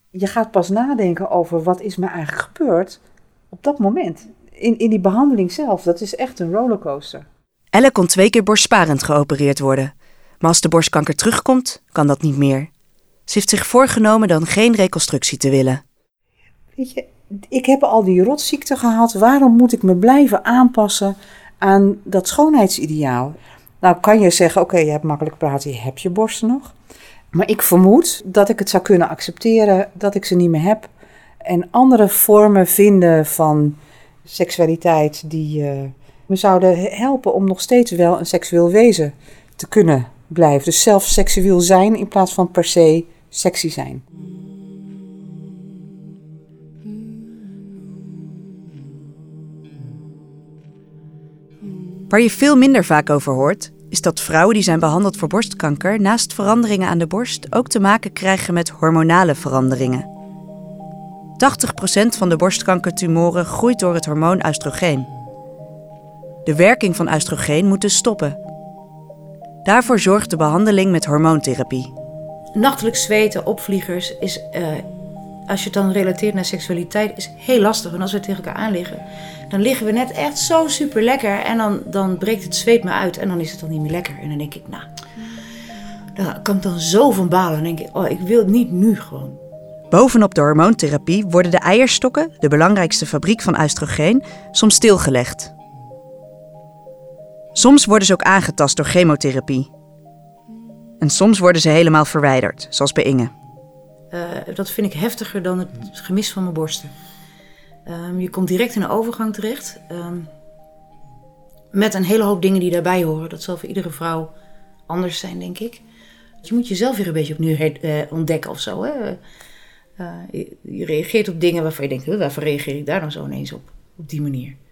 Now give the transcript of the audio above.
Je gaat pas nadenken over wat is me eigenlijk gebeurd op dat moment. In, in die behandeling zelf, dat is echt een rollercoaster. Elle kon twee keer borstsparend geopereerd worden. Maar als de borstkanker terugkomt, kan dat niet meer. Ze heeft zich voorgenomen dan geen reconstructie te willen. Weet je, ik heb al die rotziekte gehad. Waarom moet ik me blijven aanpassen aan dat schoonheidsideaal? Nou kan je zeggen, oké, je hebt makkelijk praten, je hebt je borsten nog. Maar ik vermoed dat ik het zou kunnen accepteren dat ik ze niet meer heb. En andere vormen vinden van seksualiteit die uh, me zouden helpen om nog steeds wel een seksueel wezen te kunnen blijven. Dus zelf seksueel zijn in plaats van per se sexy zijn. Waar je veel minder vaak over hoort, is dat vrouwen die zijn behandeld voor borstkanker naast veranderingen aan de borst ook te maken krijgen met hormonale veranderingen. 80% van de borstkankertumoren groeit door het hormoon oestrogeen. De werking van oestrogeen moet dus stoppen. Daarvoor zorgt de behandeling met hormoontherapie. Nachtelijk zweten, opvliegers, is, uh, als je het dan relateert naar seksualiteit, is heel lastig. En als we tegen elkaar aanliggen, dan liggen we net echt zo super lekker. En dan, dan breekt het zweet me uit en dan is het dan niet meer lekker. En dan denk ik, nou, daar kan ik dan zo van balen. Dan denk ik, oh, ik wil het niet nu gewoon. Bovenop de hormoontherapie worden de eierstokken, de belangrijkste fabriek van oestrogeen, soms stilgelegd. Soms worden ze ook aangetast door chemotherapie. En soms worden ze helemaal verwijderd, zoals bij Inge. Uh, dat vind ik heftiger dan het gemis van mijn borsten. Um, je komt direct in een overgang terecht. Um, met een hele hoop dingen die daarbij horen. Dat zal voor iedere vrouw anders zijn, denk ik. Je moet jezelf weer een beetje opnieuw uh, ontdekken of zo. Hè? Uh, je, je, reageert op dingen waarvan je denkt, waarvoor reageer ik daar dan zo ineens op? Op die manier.